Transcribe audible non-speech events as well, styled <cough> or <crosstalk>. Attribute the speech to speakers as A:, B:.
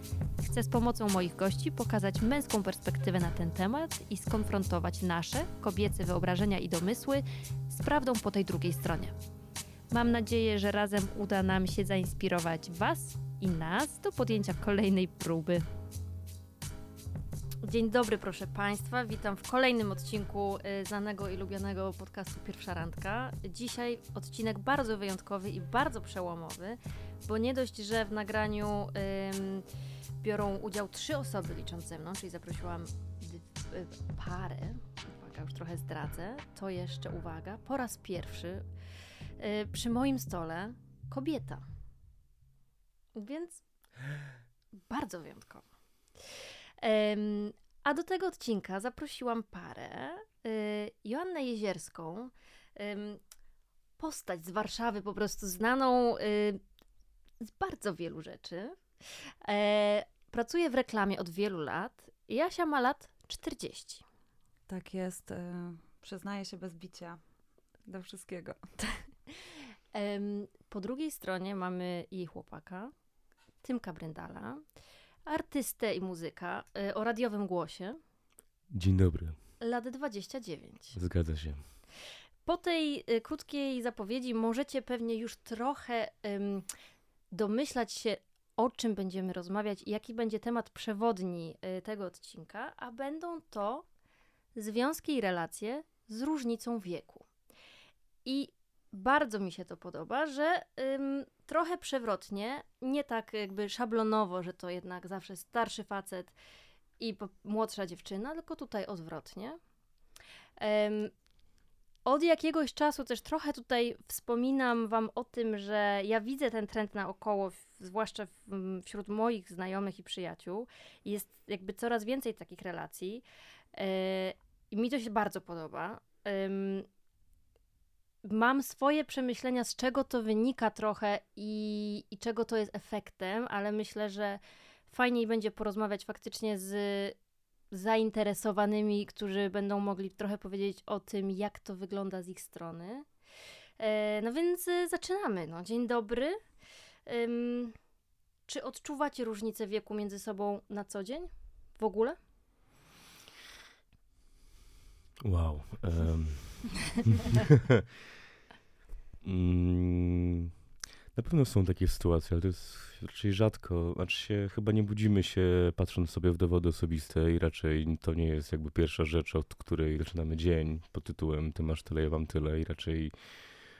A: Chcę z pomocą moich gości pokazać męską perspektywę na ten temat i skonfrontować nasze, kobiece wyobrażenia i domysły z prawdą po tej drugiej stronie. Mam nadzieję, że razem uda nam się zainspirować Was i nas do podjęcia kolejnej próby. Dzień dobry, proszę Państwa. Witam w kolejnym odcinku y, znanego i lubianego podcastu Pierwsza Randka. Dzisiaj odcinek bardzo wyjątkowy i bardzo przełomowy, bo nie dość, że w nagraniu ym, biorą udział trzy osoby licząc ze mną, czyli zaprosiłam y, parę, uwaga, już trochę zdradzę, to jeszcze, uwaga, po raz pierwszy y, przy moim stole kobieta. Więc bardzo wyjątkowo. A do tego odcinka zaprosiłam parę, y, Joannę Jezierską, postać z Warszawy, po prostu znaną y, z bardzo wielu rzeczy. E, pracuje w reklamie od wielu lat. Jasia ma lat 40.
B: Tak jest. y, Przyznaję się bez bicia do wszystkiego.
A: Po drugiej stronie mamy jej chłopaka, Tymka Bryndala, artystę i muzyka y, o radiowym głosie,
C: Dzień dobry,
A: lat 29.
C: zgadza się.
A: Po tej y, krótkiej zapowiedzi możecie pewnie już trochę ym, domyślać się, o czym będziemy rozmawiać i jaki będzie temat przewodni y, tego odcinka, a będą to związki i relacje z różnicą wieku. I bardzo mi się to podoba, że ym, trochę przewrotnie, nie tak jakby szablonowo, że to jednak zawsze starszy facet i młodsza dziewczyna, tylko tutaj odwrotnie. Em, od jakiegoś czasu też trochę tutaj wspominam Wam o tym, że ja widzę ten trend naokoło, zwłaszcza w, wśród moich znajomych i przyjaciół. Jest jakby coraz więcej takich relacji e, i mi to się bardzo podoba. Mam swoje przemyślenia, z czego to wynika trochę i, i czego to jest efektem, ale myślę, że fajniej będzie porozmawiać faktycznie z zainteresowanymi, którzy będą mogli trochę powiedzieć o tym, jak to wygląda z ich strony. E, no więc e, zaczynamy. No, dzień dobry. Czy odczuwacie różnicę wieku między sobą na co dzień? W ogóle?
C: Wow. em. <laughs> Mm, Na pewno są takie sytuacje, ale to jest raczej rzadko. Znaczy się, chyba nie budzimy się patrząc sobie w dowody osobiste i raczej to nie jest jakby pierwsza rzecz, od której zaczynamy dzień pod tytułem ty masz tyle, ja mam tyle i raczej